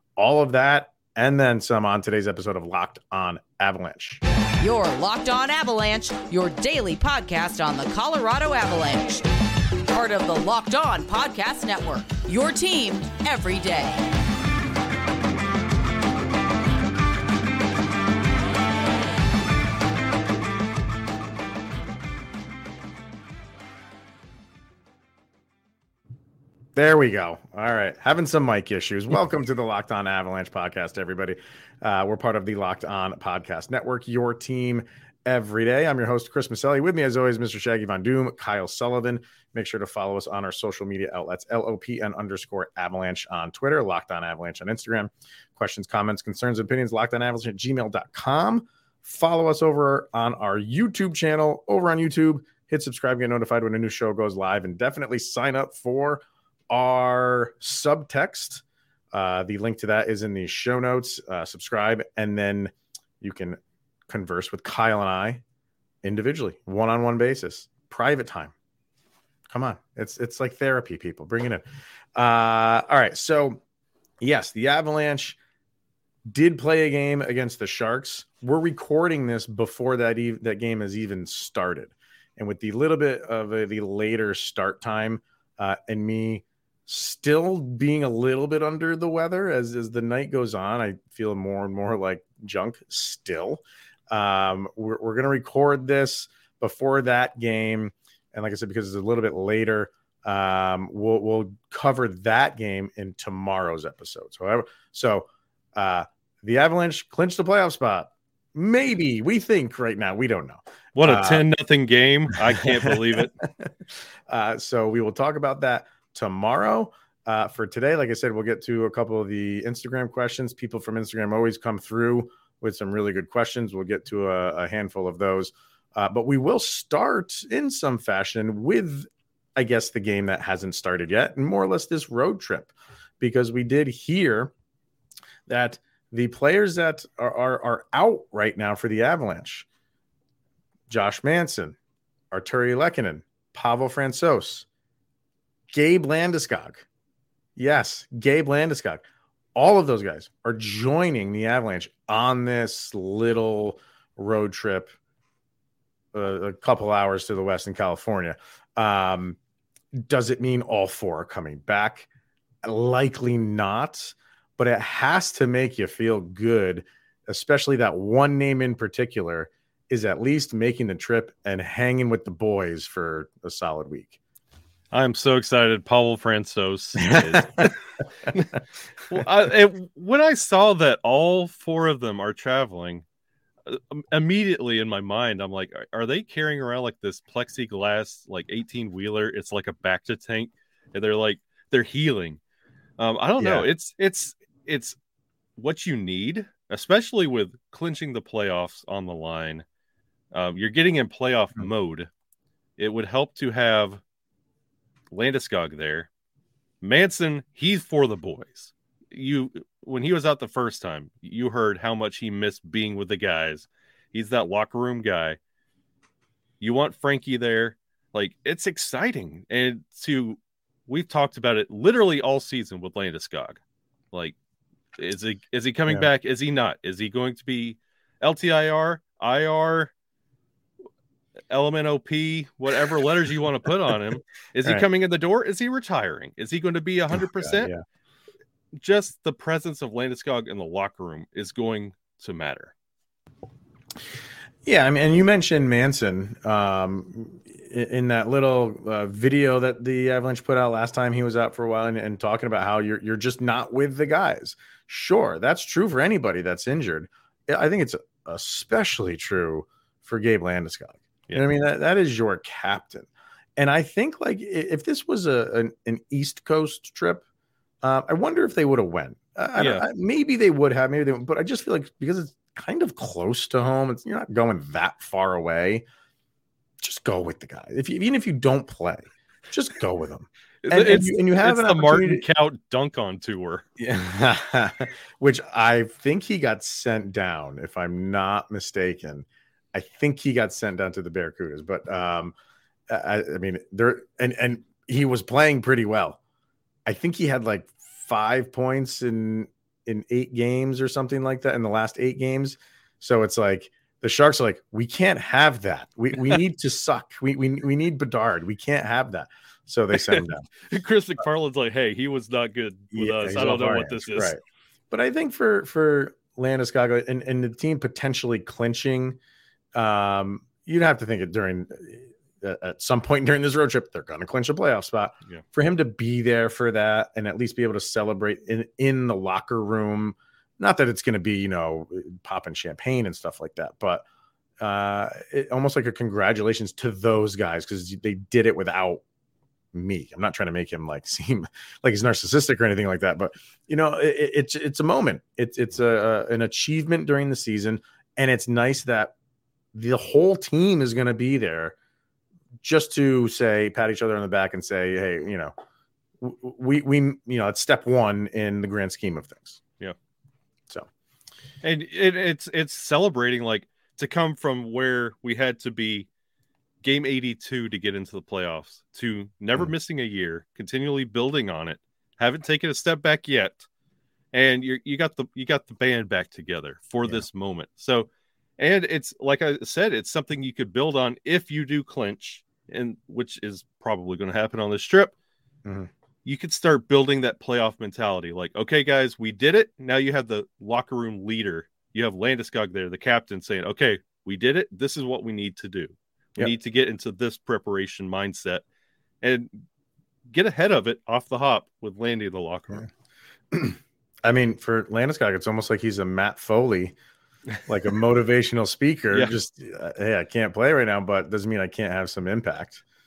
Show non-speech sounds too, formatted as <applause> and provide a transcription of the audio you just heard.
All of that and then some on today's episode of Locked On Avalanche. Your Locked On Avalanche, your daily podcast on the Colorado Avalanche. Part of the Locked On Podcast Network. Your team every day. There we go. All right. Having some mic issues. Welcome to the Locked On Avalanche podcast, everybody. Uh, we're part of the Locked On Podcast Network, your team every day. I'm your host, Chris Maselli. With me, as always, Mr. Shaggy Von Doom, Kyle Sullivan. Make sure to follow us on our social media outlets, LOPN underscore avalanche on Twitter, Locked On Avalanche on Instagram. Questions, comments, concerns, opinions, locked on avalanche at gmail.com. Follow us over on our YouTube channel, over on YouTube. Hit subscribe, get notified when a new show goes live, and definitely sign up for our subtext. Uh, the link to that is in the show notes. Uh, subscribe, and then you can converse with Kyle and I individually, one on one basis, private time. Come on, it's it's like therapy. People, bring it in. Uh, all right, so yes, the Avalanche did play a game against the Sharks. We're recording this before that e- that game has even started, and with the little bit of a, the later start time, uh, and me still being a little bit under the weather as as the night goes on. I feel more and more like junk still. Um, we're we're gonna record this before that game, and like I said, because it's a little bit later, um, we'll we'll cover that game in tomorrow's episode. So so uh, the Avalanche clinched the playoff spot. Maybe we think right now we don't know. What a uh, ten nothing game! I can't believe it. <laughs> uh, so we will talk about that tomorrow. Uh, for today, like I said, we'll get to a couple of the Instagram questions. People from Instagram always come through with some really good questions. We'll get to a, a handful of those. Uh, but we will start in some fashion with, I guess, the game that hasn't started yet, and more or less this road trip, because we did hear that the players that are, are, are out right now for the Avalanche Josh Manson, Artturi Lehkonen, Pavel Francouz, Gabe Landeskog. Yes, Gabe Landeskog. All of those guys are joining the Avalanche on this little road trip, uh, a couple hours to the west in California. Um, does it mean all four are coming back? Likely not, but it has to make you feel good, especially that one name in particular is at least making the trip and hanging with the boys for a solid week. I'm so excited. Pavel Francouz. <laughs> well, I, it, when I saw that all four of them are traveling, uh, um, immediately in my mind, I'm like, are, are they carrying around like this plexiglass, like 18 wheeler? It's like a bacta tank. and they're like they're healing. Um, I don't yeah. know. It's it's it's what you need, especially with clinching the playoffs on the line. Um, you're getting in playoff mm-hmm. mode. It would help to have Landeskog there. Manson, he's for the boys. You when he was out the first time, you heard how much he missed being with the guys. He's that locker room guy. You want Frankie there. Like it's exciting. And to we've talked about it literally all season with Landeskog. Like, is he is he coming yeah. back? Is he not? Is he going to be LTIR, IR, LMNOP, whatever letters you want to put on him. Is he right. coming in the door? Is he retiring? Is he going to be 100%? Oh, yeah. Just the presence of Landeskog in the locker room is going to matter. Yeah, I mean, and you mentioned Manson um, in that little uh, video that the Avalanche put out last time he was out for a while, and, and talking about how you're you're just not with the guys. Sure, that's true for anybody that's injured. I think it's especially true for Gabe Landeskog. You know I mean? That, that is your captain. And I think like if this was a an, an East Coast trip, uh, I wonder if they would have went. I, yeah. I, maybe they would have, maybe they, would, but I just feel like because it's kind of close to home. It's, you're not going that far away. Just go with the guy. If you, even if you don't play, just go with him. <laughs> And, and you, and you have an the Martin Kaut dunk on tour. Yeah, <laughs> which I think he got sent down, if I'm not mistaken. I think he got sent down to the Barracudas, but um, I, I mean, there and and he was playing pretty well. I think he had like five points in in eight games or something like that in the last eight games. So it's like the Sharks are like, we can't have that. We we need to suck. We we we need Bedard. We can't have that. So they sent him down. <laughs> Chris McFarland's like, hey, he was not good with Yeah, us. I don't know what this is. Right. But I think for for Landeskog and, and the team potentially clinching, um, you'd have to think it during uh, at some point during this road trip, they're going to clinch a playoff spot. Yeah. For him to be there for that and at least be able to celebrate in in the locker room, not that it's going to be you know popping champagne and stuff like that, but uh, it, almost like a congratulations to those guys because they did it without me. I'm not trying to make him like <laughs> seem like he's narcissistic or anything like that, but you know, it, it's it's a moment. It's it's a, a an achievement during the season, and it's nice that the whole team is going to be there just to say pat each other on the back and say, hey, you know, we we you know it's step one in the grand scheme of things. Yeah. So and it, it's it's celebrating like to come from where we had to be game 82 to get into the playoffs to never Mhm. missing a year continually building on it haven't taken a step back yet and you you got the you got the band back together for Yeah. this moment so and it's like i said it's something you could build on if you do clinch and which is probably going to happen on this trip. Mhm. you could start building that playoff mentality like okay guys we did it. Now you have the locker room leader. You have landeskog there the captain saying okay we did it. This is what we need to do. We Yep. need to get into this preparation mindset and get ahead of it off the hop with landing in the locker room <clears throat> I mean, for Landeskog, it's almost like he's a Matt Foley, like a motivational speaker. Yeah. Just uh, hey, I can't play right now, but doesn't mean I can't have some impact.